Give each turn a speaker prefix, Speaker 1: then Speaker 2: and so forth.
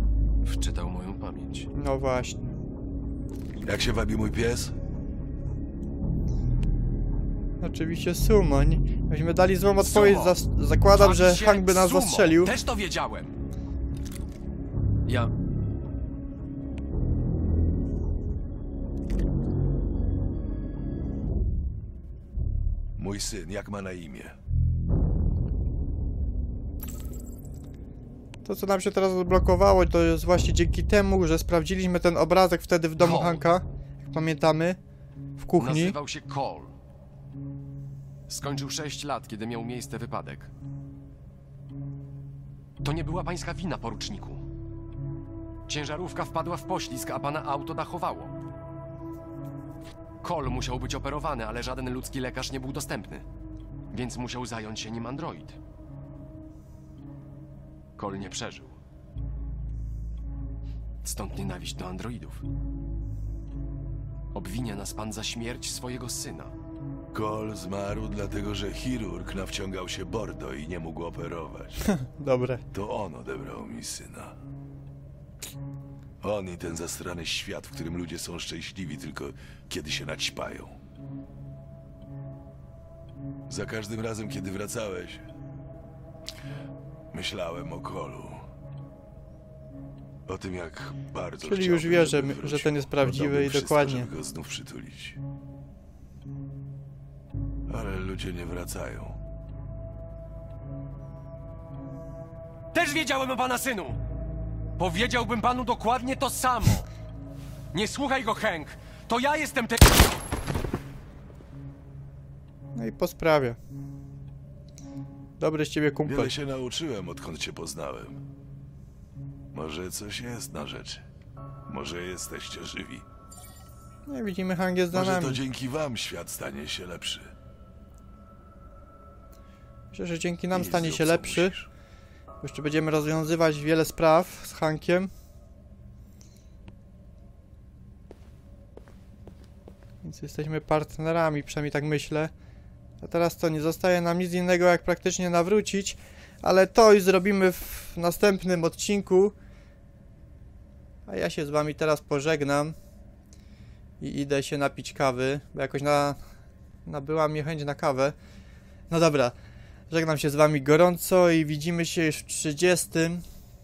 Speaker 1: Wczytał moją pamięć.
Speaker 2: No właśnie.
Speaker 3: Jak się wabi mój pies?
Speaker 2: Oczywiście sumoń. Myśmy dali złą odpowiedź,
Speaker 1: Sumo.
Speaker 2: zas- zakładam, że Hank by nas
Speaker 1: sumo.
Speaker 2: zastrzelił.
Speaker 1: Też to wiedziałem. Ja...
Speaker 3: Mój syn, jak ma na imię?
Speaker 2: To, co nam się teraz odblokowało, to jest właśnie dzięki temu, że sprawdziliśmy ten obrazek wtedy w domu
Speaker 1: Cole.
Speaker 2: Hanka, jak pamiętamy, w kuchni.
Speaker 1: Nazywał się Cole. Skończył 6 lat, kiedy miał miejsce wypadek. To nie była pańska wina, poruczniku. Ciężarówka wpadła w poślizg, a pana auto dachowało. Cole musiał być operowany, ale żaden ludzki lekarz nie był dostępny. Więc musiał zająć się nim android. Cole nie przeżył. Stąd nienawiść do androidów. Obwinia nas pan za śmierć swojego syna.
Speaker 3: Cole zmarł dlatego, że chirurg nawciągał się bordo i nie mógł operować.
Speaker 2: Dobre.
Speaker 3: To on odebrał mi syna. On i ten zastrany świat, w którym ludzie są szczęśliwi tylko kiedy się naćpają. Za każdym razem, kiedy wracałeś, myślałem o Kolu. O tym, jak bardzo
Speaker 2: Czyli już wie, że, że ten jest prawdziwy i
Speaker 3: wszystko,
Speaker 2: dokładnie.
Speaker 3: żeby go znów przytulić. Ale ludzie nie wracają.
Speaker 1: Też wiedziałem o pana synu! Powiedziałbym panu dokładnie to samo! Nie słuchaj go, Hank! To ja jestem ten...
Speaker 2: No i po sprawie. Dobry z ciebie kumpel.
Speaker 3: Wiele się nauczyłem, odkąd cię poznałem. Może coś jest na rzeczy. Może jesteście żywi.
Speaker 2: No i widzimy, jest za
Speaker 3: Może to dzięki wam świat stanie się lepszy.
Speaker 2: Myślę, że dzięki nam
Speaker 3: I
Speaker 2: stanie się lepszy.
Speaker 3: musisz.
Speaker 2: Jeszcze będziemy rozwiązywać wiele spraw z Hankiem. Więc jesteśmy partnerami, przynajmniej tak myślę. A teraz to nie zostaje nam nic innego jak praktycznie nawrócić, ale to już zrobimy w następnym odcinku. A ja się z wami teraz pożegnam i idę się napić kawy, bo jakoś na, nabyła mnie chęć na kawę. No dobra, żegnam się z wami gorąco i widzimy się już w 30